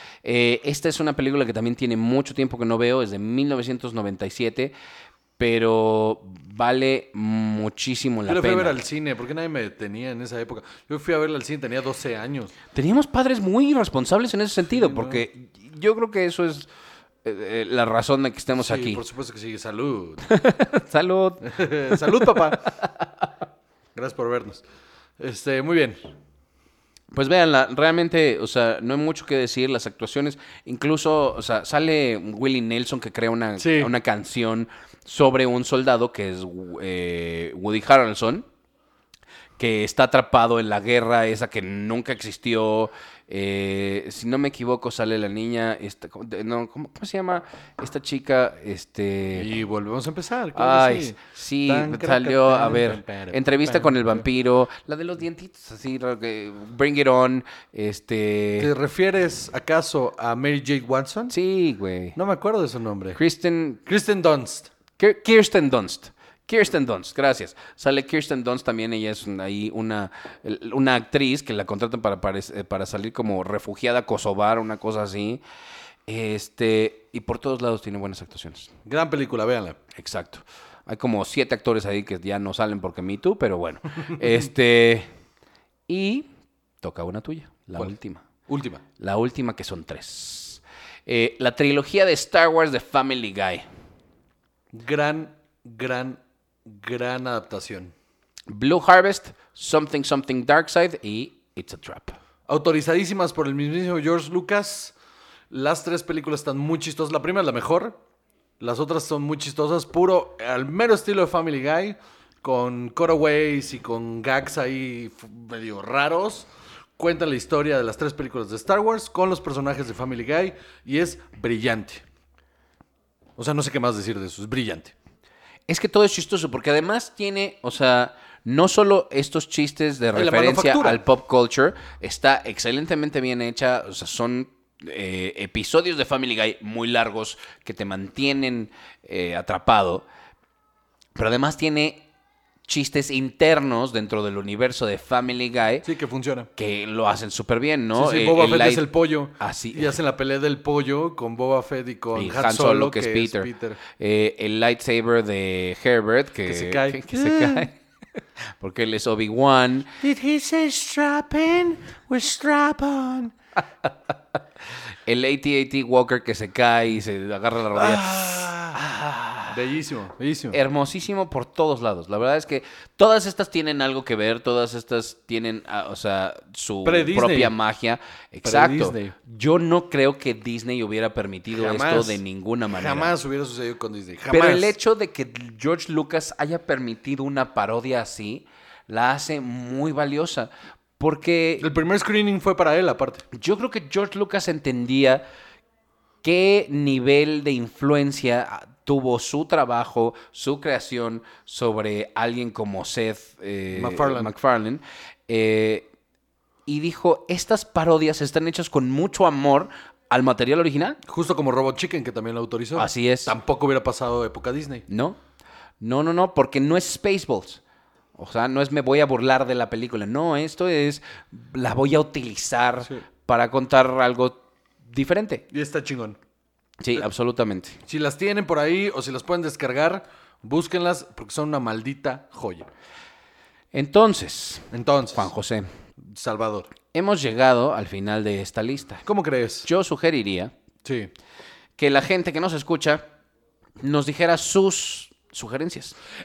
Eh, esta es una película que también tiene mucho tiempo que no veo, es de 1997, pero vale muchísimo la Yo la fui pena. a ver al cine, porque nadie me detenía en esa época. Yo fui a verla al cine, tenía 12 años. Teníamos padres muy irresponsables en ese sentido, porque yo creo que eso es eh, eh, la razón de que estemos Sí, aquí. Por supuesto que sí, salud. Salud. salud, papá. Gracias por vernos. Este, muy bien. Pues véanla, realmente, o sea, no hay mucho que decir, las actuaciones, incluso, o sea, sale Willie Nelson que crea una, Sí. una canción sobre un soldado que es eh, Woody Harrelson, que está atrapado en la guerra esa que nunca existió. Eh, si no me equivoco, sale la niña, esta, ¿cómo- de- no, ¿cómo, cómo se llama esta chica? Este... Y volvemos a empezar. claro que Ay, sí, Tan, salió, craca, a tan, ver, tan, tan, entrevista tan, con el tan. vampiro, la de los dientitos, así, lo que- Bring It On, ¿Te este... refieres acaso a Mary Jade Watson? Sí, güey. No me acuerdo de su nombre. Kristen... Kristen Dunst. Kir- Kirsten Dunst. Kirsten Dunst, gracias. Sale Kirsten Dunst también, ella es una- ahí una, una actriz que la contratan para, parec- eh, para salir como refugiada kosovar, una cosa así. Este, y por todos lados tiene buenas actuaciones. Gran película, véanla. Exacto. Hay como siete actores ahí que ya no salen porque Me Too, pero bueno. este. Y toca una tuya, la ¿Cuál? última. Última. La última que son tres. Eh, la trilogía de Star Wars de Family Guy. Gran, gran, gran adaptación. Blue Harvest, Something Something Dark Side y It's a Trap. Autorizadísimas por el mismísimo George Lucas. Las tres películas están muy chistosas. La primera es la mejor. Las otras son muy chistosas. Puro, al mero estilo de Family Guy. Con cutaways y con gags ahí f- medio raros. Cuenta la historia de las tres películas de Star Wars con los personajes de Family Guy. Y es brillante. O sea, no sé qué más decir de eso. Es brillante. Es que todo es chistoso porque además tiene, o sea, no solo estos chistes de la referencia manufactura. al pop culture, está excelentemente bien hecha, o sea, son eh, episodios de Family Guy muy largos que te mantienen eh, atrapado, pero además tiene chistes internos dentro del universo de Family Guy Sí, que funciona. que lo hacen súper bien, ¿no? Sí, sí, Eh, Boba Fett es light- el pollo. Así Y hacen la pelea del pollo con Boba Fett y con y Han, Solo, que es Peter. Peter. Eh, el lightsaber de Herbert, que, Que se cae. que- que se cae. Porque él es Obi-Wan. Did he say strap in or strap on? El AT-AT Walker que se cae y se agarra la rodilla. Ah. Bellísimo, bellísimo. Hermosísimo por todos lados. La verdad es que todas estas tienen algo que ver, todas estas tienen, ah, o sea, su Pre-Disney. propia magia. Exacto. Pre-Disney. Yo no creo que Disney hubiera permitido esto Jamás. de ninguna manera. Jamás hubiera sucedido con Disney. Jamás. Pero el hecho de que George Lucas haya permitido una parodia así la hace muy valiosa. Porque El primer screening fue para él, aparte. yo creo que George Lucas entendía qué nivel de influencia ah, tuvo su trabajo, su creación sobre alguien como Seth eh, MacFarlane. MacFarlane, eh, y dijo, estas parodias están hechas con mucho amor al material original. Justo como Robot Chicken, que también lo autorizó. Así es. Tampoco hubiera pasado época Disney. No, no, no, no, porque no es Spaceballs. O sea, no es me voy a burlar de la película. No, esto es la voy a utilizar Sí. para contar algo diferente. Y está chingón. Sí, absolutamente. Si las tienen por ahí o si las pueden descargar, búsquenlas porque son una maldita joya. Entonces, Entonces, Juan José, Salvador, hemos llegado al final de esta lista. ¿cómo crees? Yo sugeriría Sí. que la gente que nos escucha nos dijera sus sugerencias.